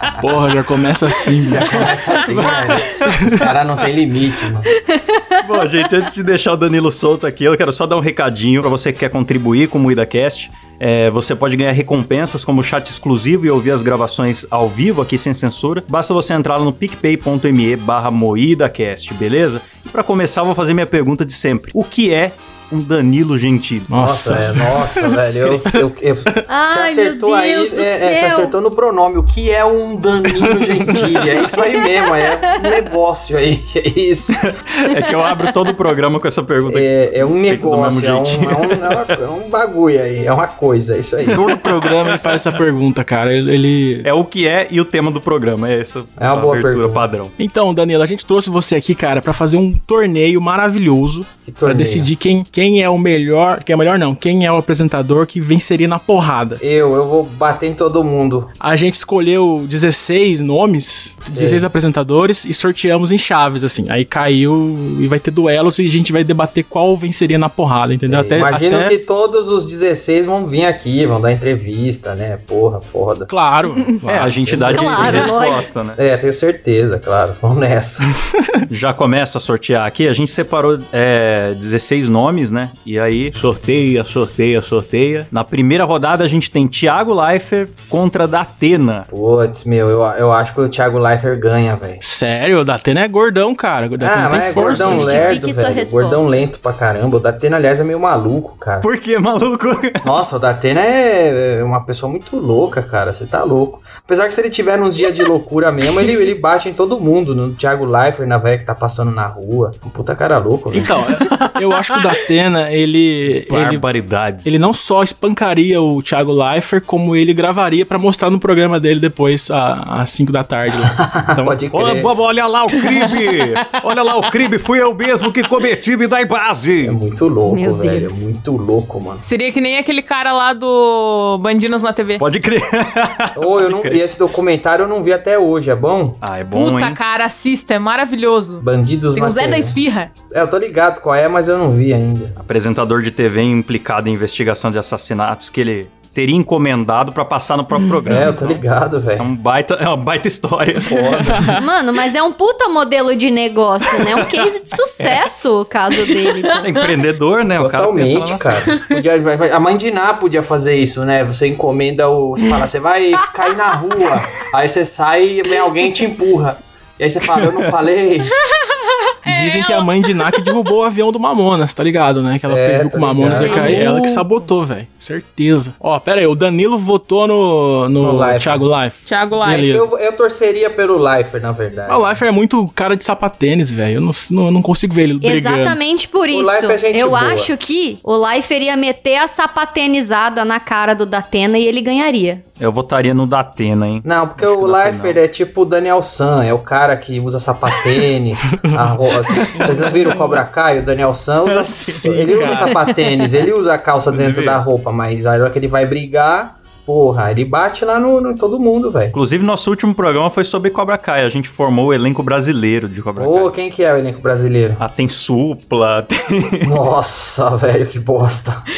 Porra, já começa assim, velho. Começa assim, velho. Os caras não tem limite, mano. Bom, gente, antes de deixar o Danilo solto aqui, eu quero só dar um recadinho pra você que quer contribuir com o IdaCast. É, você pode ganhar recompensas como chat exclusivo e ouvir as gravações ao vivo aqui sem censura. Basta você entrar lá no picpay.me barra moídacast, beleza? E pra começar, eu vou fazer minha pergunta de sempre. O que é um Danilo Gentili? Nossa, Nossa, é, nossa, velho. Eu, eu, eu- Ai, você acertou meu aí, é, é, você acertou no pronome. O que é um Danilo Gentili? É isso aí mesmo, é um negócio aí. É isso. É que eu abro todo o programa com essa pergunta aqui. É, é um negócio, mesmo é um, é, um, é, uma- é um bagulho aí, é uma coisa, é isso aí. todo programa ele faz essa pergunta, cara. Ele. ele- É o que é e o tema do programa. É essa É uma a boa abertura pergunta. padrão. Então, Danilo, a gente trouxe você aqui, cara, pra fazer um torneio maravilhoso Que pra torneio. decidir quem, quem é o melhor, quem é o melhor não, quem é o apresentador que venceria na porrada. Eu, eu vou bater em todo mundo. A gente escolheu 16 nomes, 16 apresentadores e sorteamos em chaves, assim. Aí caiu e vai ter duelos e a gente vai debater qual venceria na porrada, entendeu? Até, Imagino até- que todos os 16 vão vir aqui, vão dar entrevista, né? Porra, foda. Claro. É, a gente dá de, de Claro, resposta, né? É, tenho certeza, claro. Vamos nessa. Já começa a sortear aqui. A gente separou é, 16 nomes, né? E aí sorteia, sorteia, sorteia. Na primeira rodada a gente tem Thiago Leifert contra Datena. Putz, meu, eu, eu acho que o Thiago Leifert ganha, velho. Sério, o Datena é gordão, cara. O Datena Ah, tem mas é força. gordão lerdo, velho. resposta. Gordão lento pra caramba. O Datena, aliás, é meio maluco, cara. Por que, maluco? Nossa, o Datena é uma pessoa muito louca, cara. Você tá louco. Apesar que se ele tiver nos dias de loucura mesmo, ele, ele bate em todo mundo. No Thiago Leifert, na velha que tá passando na rua. Um puta cara louco, velho. Então, eu acho que o Datena, ele, ele, Barbaridades. ele não só espancaria o Thiago Leifert, como ele gravaria pra mostrar no programa dele depois, às 5 da tarde. lá. Então, Pode Olha, crer. bobo, olha lá o crime! olha lá o crime, fui eu mesmo que cometi, me dá em É base! muito louco, Meu velho. Deus. É muito louco, mano. Seria que nem aquele cara lá do Bandinos na TV. Pode crer. Ô, eu não vi esse documentário, eu não vi até hoje. É bom? Ah, é bom, Puta, hein? cara, assista, é maravilhoso. Bandidos Tem na o Zé TV. da Esfirra. É, eu tô ligado qual é, mas eu não vi ainda. Apresentador de TV implicado em investigação de assassinatos que ele teria encomendado pra passar no próprio programa. É, eu tô Então, ligado, É, velho. um baita, é uma baita história. Mano, mas é um puta modelo de negócio, né? Um case de sucesso o caso dele. então. Empreendedor, né? O cara pensa lá Totalmente, na- cara. Podia- a mãe de Ná podia fazer isso, né? Você encomenda o. Você fala, você vai cair na rua. Aí você sai e vem alguém e te empurra. E aí você fala, eu não falei. Dizem que a mãe de Nak derrubou o avião do Mamonas, tá ligado, né? Que ela É, previu que o Mamonas ia cair, ela que sabotou, velho. Certeza. Ó, pera aí, o Danilo votou no, no, No Leifert. Thiago Life. Thiago Life. Beleza. Eu, eu torceria pelo Leifert, na verdade. O Life é muito cara de sapatênis, velho. Eu não, não, eu não consigo ver ele brigando. Exatamente por isso. Life é gente Eu boa. acho que o Lifer ia meter a sapatenizada na cara do Datena e ele ganharia. Eu votaria no Datena, hein? Não, porque Acho o Leifert é tipo o Daniel San, é o cara que usa sapatênis, a rosa. Vocês não viram o Cobra Kai? O Daniel San usa. Sim, ele usa cara. sapatênis, ele usa a calça dentro da roupa, mas a hora que ele vai brigar, porra, ele bate lá no, no todo mundo, velho. Inclusive, nosso último programa foi sobre Cobra Kai. A gente formou o elenco brasileiro de Cobra Ô, Kai. quem que é o elenco brasileiro? Ah, tem Supla, tem... Nossa, velho, que bosta.